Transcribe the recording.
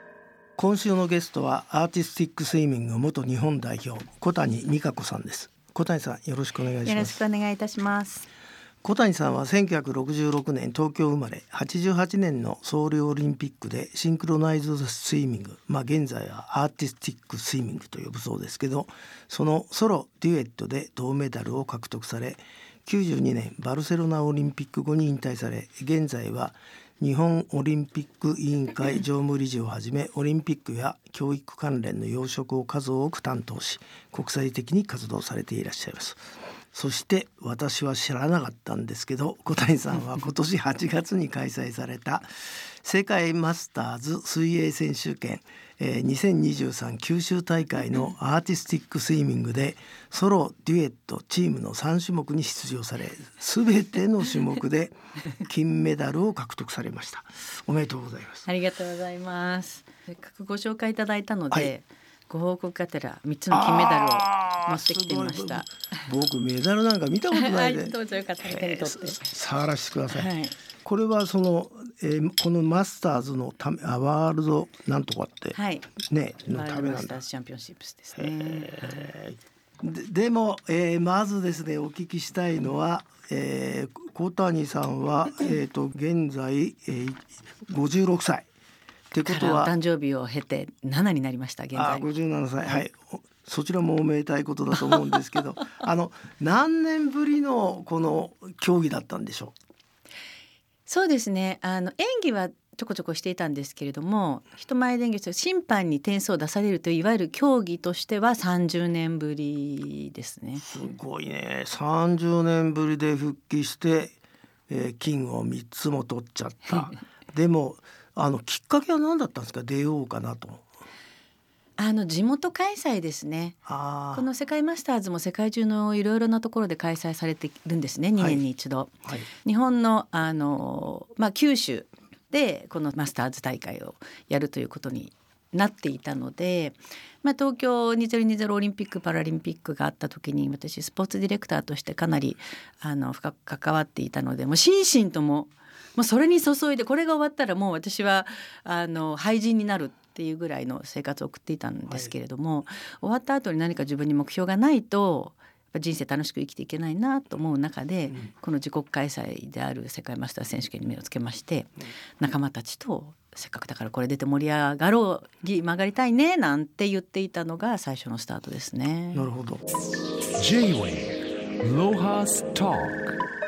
今週のゲストはアーティスティックスイミング元日本代表小谷美香子さんです。小谷さんよろしくお願いしよろしますくお願いいたします。小谷さんは1966年東京生まれ88年のソウルオリンピックでシンクロナイズドスイミングまあ現在はアーティスティックスイミングと呼ぶそうですけどそのソロデュエットで銅メダルを獲得され92年バルセロナオリンピック後に引退され現在は日本オリンピック委員会常務理事をはじめオリンピックや教育関連の要職を数多く担当し国際的に活動されていらっしゃいます。そして私は知らなかったんですけど 小谷さんは今年8月に開催された世界マスターズ水泳選手権、えー2023九州大会のアーティスティックスイミングでソロデュエットチームの3種目に出場され全ての種目で 金メダルを獲得されました。おめでとうございます。ありがとうございます。せっかくご紹介いただいたので、はいご報告がてら三つの金メダルを持ってきてみました。僕メダルなんか見たことなはいい、でどうぞよかったら手に取って。触らせてください、はい。これはその、えーこのマスターズのためあワールドなんとかって、はい。ねのためなんだチャンピオンシップスですね。ででも、えーまずですねお聞きしたいのは、えー小谷さんは、えー、と現在、えー、56歳ってこからおとは。誕生日を経て七になりました現あ在。57歳。はい、おそちらもおめでたいことだと思うんですけど。あの何年ぶりのこの競技だったんでしょそうですね。あの演技はちょこちょこしていたんですけれども、人前で演技する審判に点数を出されるといういわゆる競技としては30年ぶりですね。う。すごいね。30年ぶりで復帰して、えー金を3つも取っちゃった。でもあのきっかけは何だったんですか？出ようかなと。あの地元開催ですね。この世界マスターズも世界中のいろいろなところで開催されているんですね。2年に一度、はい。日本のあの、まあ、九州でこのマスターズ大会をやるということになっていたので、まあ、東京2020オリンピック・パラリンピックがあった時に私スポーツディレクターとしてかなりあの深く関わっていたのでもう心身とももうそれに注いでこれが終わったらもう私はあの廃人になるっていうぐらいの生活を送っていたんですけれども、終わった後に何か自分に目標がないと人生楽しく生きていけないなと思う中で、うんこの自国開催である世界マスターズ選手権に目をつけまして、仲間たちとせっかくだからこれ出て盛り上がろう曲がりたいねなんて言っていたのが最初のスタートですね。なるほど。J-Way ロハスタ